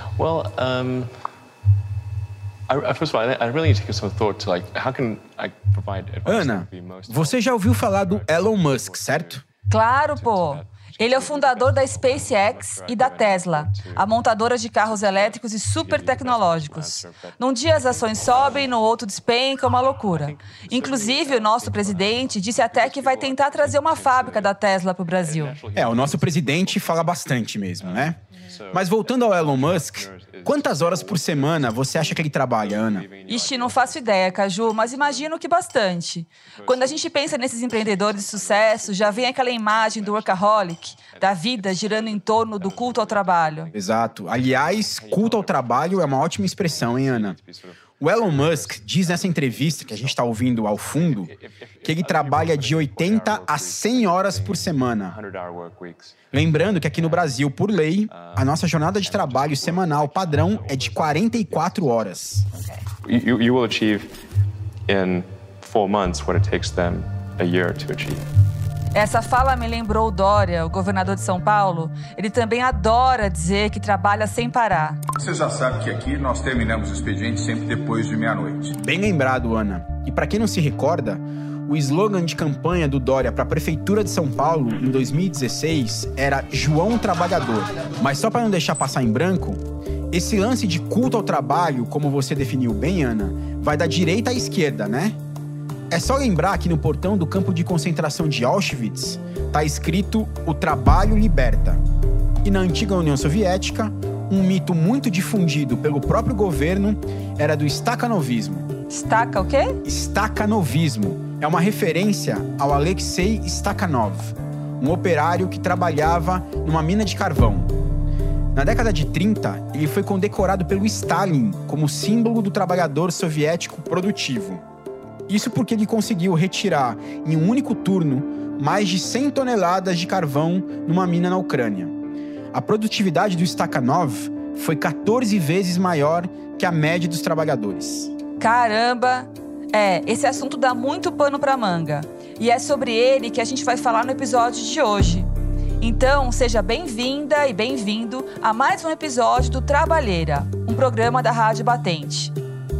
Well, um, I, first of all, I really need to give some thought to like how can I provide advice Ana, você já ouviu falar do Elon Musk, certo? Claro, pô. Ele é o fundador da SpaceX e da Tesla, a montadora de carros elétricos e super tecnológicos. Num dia as ações sobem, no outro despenca, uma loucura. Inclusive, o nosso presidente disse até que vai tentar trazer uma fábrica da Tesla para o Brasil. É, o nosso presidente fala bastante mesmo, né? Mas voltando ao Elon Musk, quantas horas por semana você acha que ele trabalha, Ana? Ixi, não faço ideia, Caju, mas imagino que bastante. Quando a gente pensa nesses empreendedores de sucesso, já vem aquela imagem do workaholic, da vida girando em torno do culto ao trabalho. Exato. Aliás, culto ao trabalho é uma ótima expressão, hein, Ana? O Elon Musk diz nessa entrevista que a gente está ouvindo ao fundo que ele trabalha de 80 a 100 horas por semana. Lembrando que aqui no Brasil, por lei, a nossa jornada de trabalho semanal padrão é de 44 horas. You, you will achieve in four months what it takes them a year to achieve. Essa fala me lembrou o Dória, o governador de São Paulo. Ele também adora dizer que trabalha sem parar. Você já sabe que aqui nós terminamos o expediente sempre depois de meia-noite. Bem lembrado, Ana. E para quem não se recorda, o slogan de campanha do Dória para a prefeitura de São Paulo em 2016 era João Trabalhador. Mas só para não deixar passar em branco, esse lance de culto ao trabalho, como você definiu bem, Ana, vai da direita à esquerda, né? É só lembrar que no portão do campo de concentração de Auschwitz está escrito O trabalho liberta. E na antiga União Soviética, um mito muito difundido pelo próprio governo era do stakanovismo. Staka o quê? Stakanovismo é uma referência ao Alexei Stakhanov, um operário que trabalhava numa mina de carvão. Na década de 30, ele foi condecorado pelo Stalin como símbolo do trabalhador soviético produtivo. Isso porque ele conseguiu retirar em um único turno mais de 100 toneladas de carvão numa mina na Ucrânia. A produtividade do Stakhanov foi 14 vezes maior que a média dos trabalhadores. Caramba! É, esse assunto dá muito pano para manga. E é sobre ele que a gente vai falar no episódio de hoje. Então, seja bem-vinda e bem-vindo a mais um episódio do Trabalheira, um programa da Rádio Batente.